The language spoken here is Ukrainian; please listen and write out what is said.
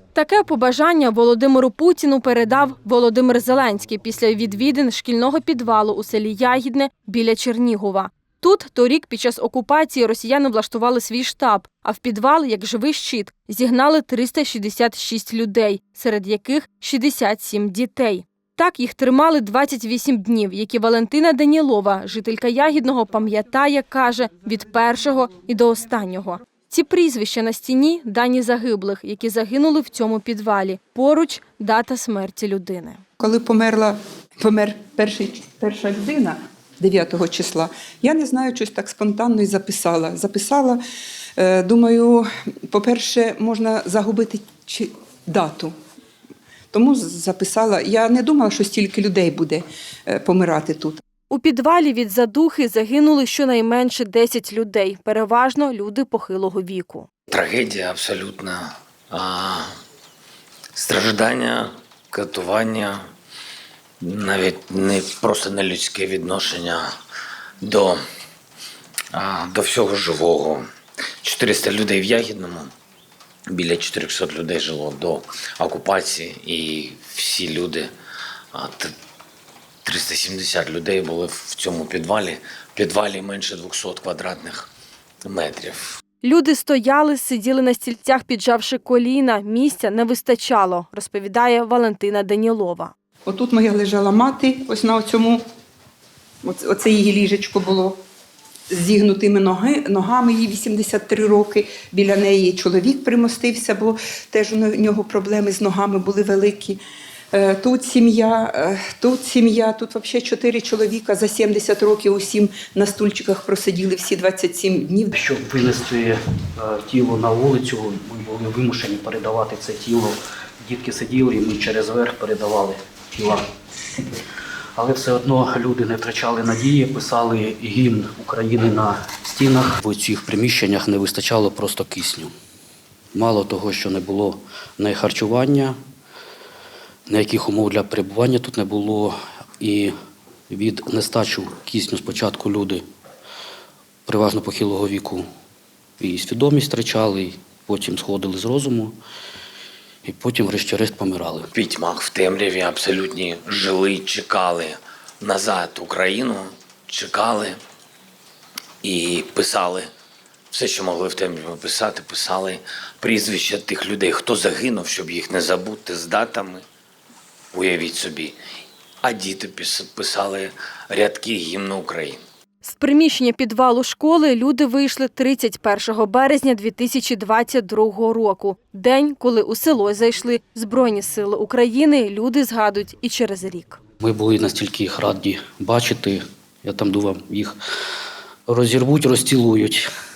Таке побажання Володимиру Путіну передав Володимир Зеленський після відвідин шкільного підвалу у селі Ягідне біля Чернігова. Тут торік під час окупації росіяни влаштували свій штаб, а в підвал, як живий щит, зігнали 366 людей, серед яких 67 дітей. Так їх тримали 28 днів, які Валентина Данілова, жителька Ягідного, пам'ятає, каже, від першого і до останнього. Ці прізвища на стіні дані загиблих, які загинули в цьому підвалі. Поруч дата смерті людини. Коли померла, помер перший, перша людина 9 числа, я не знаю, щось так спонтанно і записала. Записала, е, думаю, по-перше, можна загубити дату. Тому записала. Я не думала, що стільки людей буде е, помирати тут. У підвалі від задухи загинули щонайменше 10 людей, переважно люди похилого віку. Трагедія абсолютна. А, страждання, катування, навіть не просто нелюдське відношення до, а, до всього живого. 400 людей в Ягідному, біля 400 людей жило до окупації, і всі люди, а, т- 370 людей були в цьому підвалі. В підвалі менше 200 квадратних метрів. Люди стояли, сиділи на стільцях, піджавши коліна. Місця не вистачало, розповідає Валентина Данілова. Отут моя лежала мати, ось на цьому, оце її ліжечко було зігнутими ноги, ногами, їй 83 роки. Біля неї чоловік примостився, бо теж у нього проблеми з ногами були великі. Е, Тут сім'я, е, тут сім'я, тут взагалі чотири чоловіка за 70 років усім на стульчиках просиділи всі 27 днів. Щоб винести е, тіло на вулицю, ми були вимушені передавати це тіло. Дітки сиділи, і ми через верх передавали тіла. Але все одно люди не втрачали надії, писали гімн України на стінах. В цих приміщеннях не вистачало просто кисню. Мало того, що не було не харчування, ніяких умов для перебування тут не було. І від нестачу кисню спочатку люди переважно похилого віку і свідомість втрачали, потім сходили з розуму, і потім, врешті-решт, помирали. в пітьмах, в темряві абсолютні жили, чекали назад Україну, чекали і писали все, що могли в темряві писати, писали прізвища тих людей, хто загинув, щоб їх не забути з датами. Уявіть собі. А діти пис- писали рядки гімну України. З приміщення підвалу школи люди вийшли 31 березня 2022 року. День, коли у село зайшли Збройні сили України, люди згадують і через рік. Ми були настільки їх раді бачити. Я там думав, їх розірвуть, розцілують.